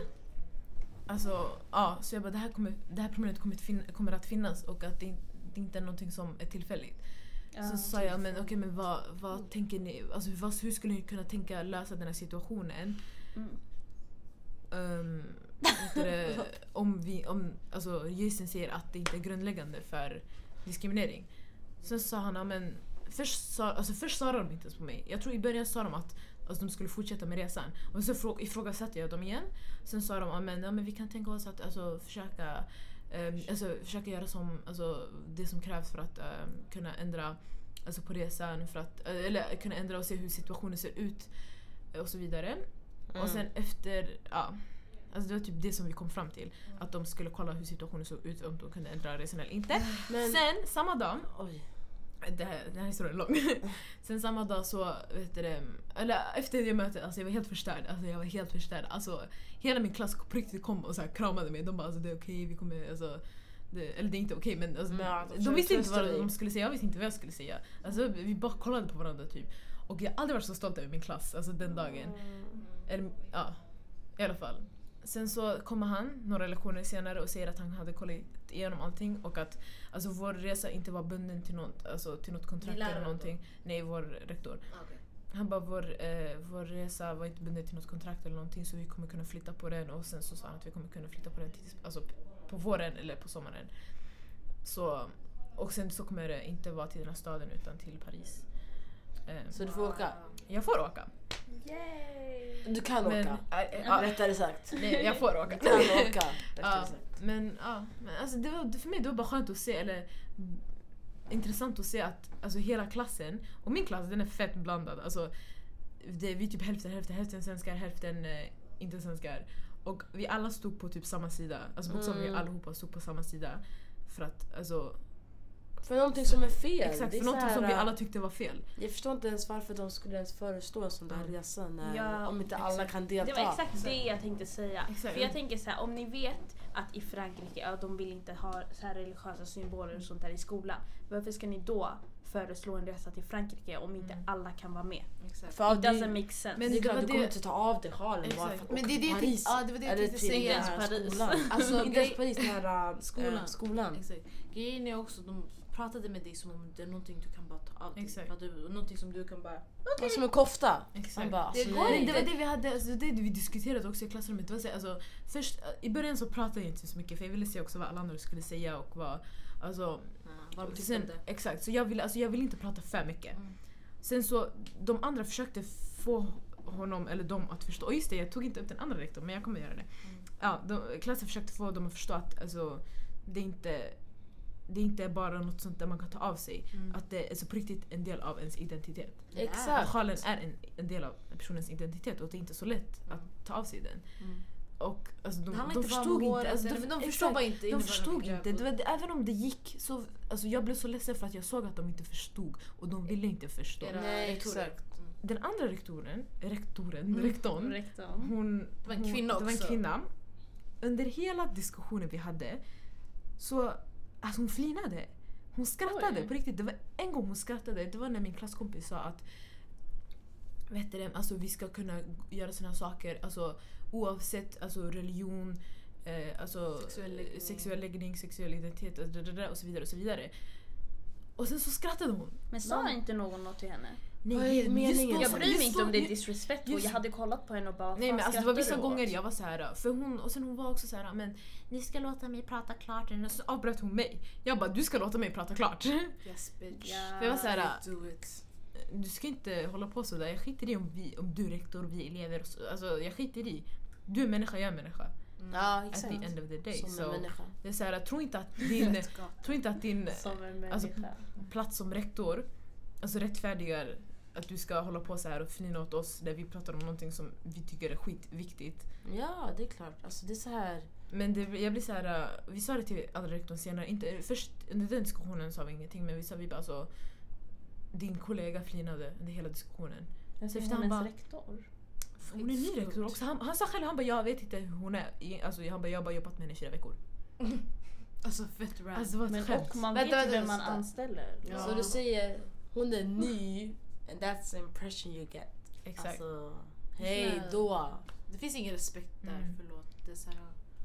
Alltså, ja, så jag bara det här, kommer, det här problemet kommer att, fin- kommer att finnas och att det, det inte är någonting som är tillfälligt. Ja. Så sa jag, men okej men vad, vad tänker ni, alltså vad, hur skulle ni kunna tänka lösa den här situationen? Mm. Um, det, om vi, om, alltså juristen säger att det inte är grundläggande för diskriminering. Sen sa han, men först, sa, alltså först sa de inte ens på mig. Jag tror i början sa de att alltså, de skulle fortsätta med resan. Och så frå- ifrågasatte jag dem igen. Sen sa de, men, ja, men vi kan tänka oss att alltså, försöka ehm, alltså, försöka göra som, alltså, det som krävs för att ehm, kunna ändra alltså, på resan. För att, eh, eller kunna ändra och se hur situationen ser ut eh, och så vidare. Och sen efter, ja. Alltså det var typ det som vi kom fram till. Att de skulle kolla hur situationen såg ut, om de kunde ändra resan eller inte. Men, Sen samma dag, oj. Det här, den här historien är lång. Sen samma dag så, vet du eller efter det mötet, alltså jag var helt förstörd. Alltså jag var helt förstörd. Alltså hela min klass på riktigt kom och så kramade mig. De bara alltså det är okej, vi kommer, alltså det, eller det är inte okej men alltså, Men ja, de visste inte vad de skulle säga, jag visste inte vad jag skulle säga. Alltså vi bara kollade på varandra typ. Och jag har aldrig varit så stolt över min klass, alltså den dagen. Eller, ja, i alla fall. Sen så kommer han några lektioner senare och säger att han hade kollat igenom allting och att alltså, vår resa inte var bunden till något, alltså, till något kontrakt eller då? någonting. Nej, vår rektor. Okej. Han bara vår, eh, vår resa var inte bunden till något kontrakt eller någonting så vi kommer kunna flytta på den och sen så sa han att vi kommer kunna flytta på den till, alltså, på våren eller på sommaren. Så, och sen så kommer det inte vara till den här staden utan till Paris. Eh, Så du får åka? jag får åka. Yay! Du kan Men, åka. äh, äh, ja, Rättare sagt. nej, jag får åka. Du kan åka. Ja, men, ja, men alltså det var, för mig det var bara skönt att se, eller intressant att se att alltså, hela klassen, och min klass den är fett blandad. Alltså, det vi är typ hälften, hälften, hälften svenskar, hälften eh, inte svenskar. Och vi alla stod på typ samma sida. Alltså bokstavligen Mm. allihopa stod på samma sida. För att alltså, För någonting som är fel. exakt, Det är för någonting så som här, vi alla tyckte var fel. Jag förstår inte ens varför de skulle ens föreslå en sån där resa när, Ja, om inte alla exakt. kan delta. Det var exakt det jag tänkte säga. Exakt. För jag tänker så här, om ni vet att i Frankrike, ja, de vill inte ha så här religiösa symboler och sånt där i skolan. Varför ska ni då föreslå en resa till Frankrike om inte Mm. alla kan vara med? Exakt. För It det, doesn't make sense. Men det är det klart, var du det- kommer inte ta av dig sjalen bara för att Men åka det är det till Paris. ja, det var det jag Eller tänkte till säga. den här Paris. skolan. Alltså, inte ens Paris, den här äh, Skolan. skolan. Exakt. Grejen är också, de pratade med dig som om det är någonting du kan bara ta av dig. Exakt. Att du, någonting som du kan bara... Okay. Som en kofta. Exakt. Bara, Det alltså, går nej. Det var det vi hade, alltså det vi diskuterade också i klassrummet. Det var så, alltså, först, I början så pratade jag inte så mycket för jag ville se också vad alla andra skulle säga och vad... Alltså, Uh, vad sen, exakt, så jag ville, alltså, jag ville inte prata för mycket. Mm. Sen så, de andra försökte få honom, eller dem att förstå. Och just det, jag tog inte upp den andra rektorn men jag kommer göra det. Mm. Ja, de, klassen försökte få dem att förstå att alltså, det inte det inte är bara något sånt där man kan ta av sig. Mm. Att det är så på riktigt en del av ens identitet. Exakt. Sjalen är en, en del av personens identitet och det är inte så lätt Mm. att ta av sig den. Mm. Och alltså, de, de inte om förstod inte. Alltså, eller- de, de exakt, förstår bara inte De förstod inte. Det var, det- även om det gick så... Alltså, jag blev så ledsen för att jag såg att de inte förstod och de ville inte förstå. Era Nej, exakt. Mm. Den andra rektoren, rektoren, Mm. rektorn, Rektorn. hon, Det var en hon, kvinna det var en också. kvinna. Under hela diskussionen vi hade så alltså hon flinade. Hon skrattade Oj. på riktigt. Det var en gång hon skrattade. Det var när min klasskompis sa att vet du, det, alltså, vi ska kunna göra såna här saker alltså, oavsett alltså, religion, eh, alltså, Sexuell läggning. sexuell läggning, sexuell identitet och så vidare. Och så vidare. Och sen så skrattade hon. Men sa inte någon något till henne? Nej, Vad är meningen? Jag bryr mig inte om det är disrespectful. just- Jag hade kollat på henne och bara Nej "Fan, men alltså det var vissa gånger åt?" jag var så här för hon, och sen hon var också så här men ni ska låta mig prata klart och så avbröt hon mig. Jag bara du ska låta mig prata klart. Yes bitch. Ja. För jag var så här, Do it. du ska inte hålla på sådär. Jag skiter i om, vi, om du är rektor, vi är elever. och så- Alltså jag skiter i. Du är människa, jag är människa. Ja At exakt. the end of the day. Som en Så människa. det är så här, tro inte att din, tro inte att din Som. Alltså, plats som rektor alltså rättfärdigar att du ska hålla på så här och flina åt oss när vi pratar om någonting som vi tycker är skitviktigt. Ja det är klart. Alltså det är så här. Men det, jag blir så här, vi sa det till andra rektorn senare, inte, först under den diskussionen sa vi ingenting men vi sa vi bara alltså din kollega flinade under hela diskussionen. Jag så ser efter han bara- rektor. Hon är ny rektor också. Han, han sa själv, han bara jag vet inte hur hon är. Alltså, han bara jag har bara jobbat med henne i fyra veckor. Alltså fett rad. Alltså Men och man vet vem man anställer. Ja. Så du säger hon är ny and that's the impression you get. Exakt. Alltså hej då. det finns ingen respekt där, Mm. förlåt. Det är så här,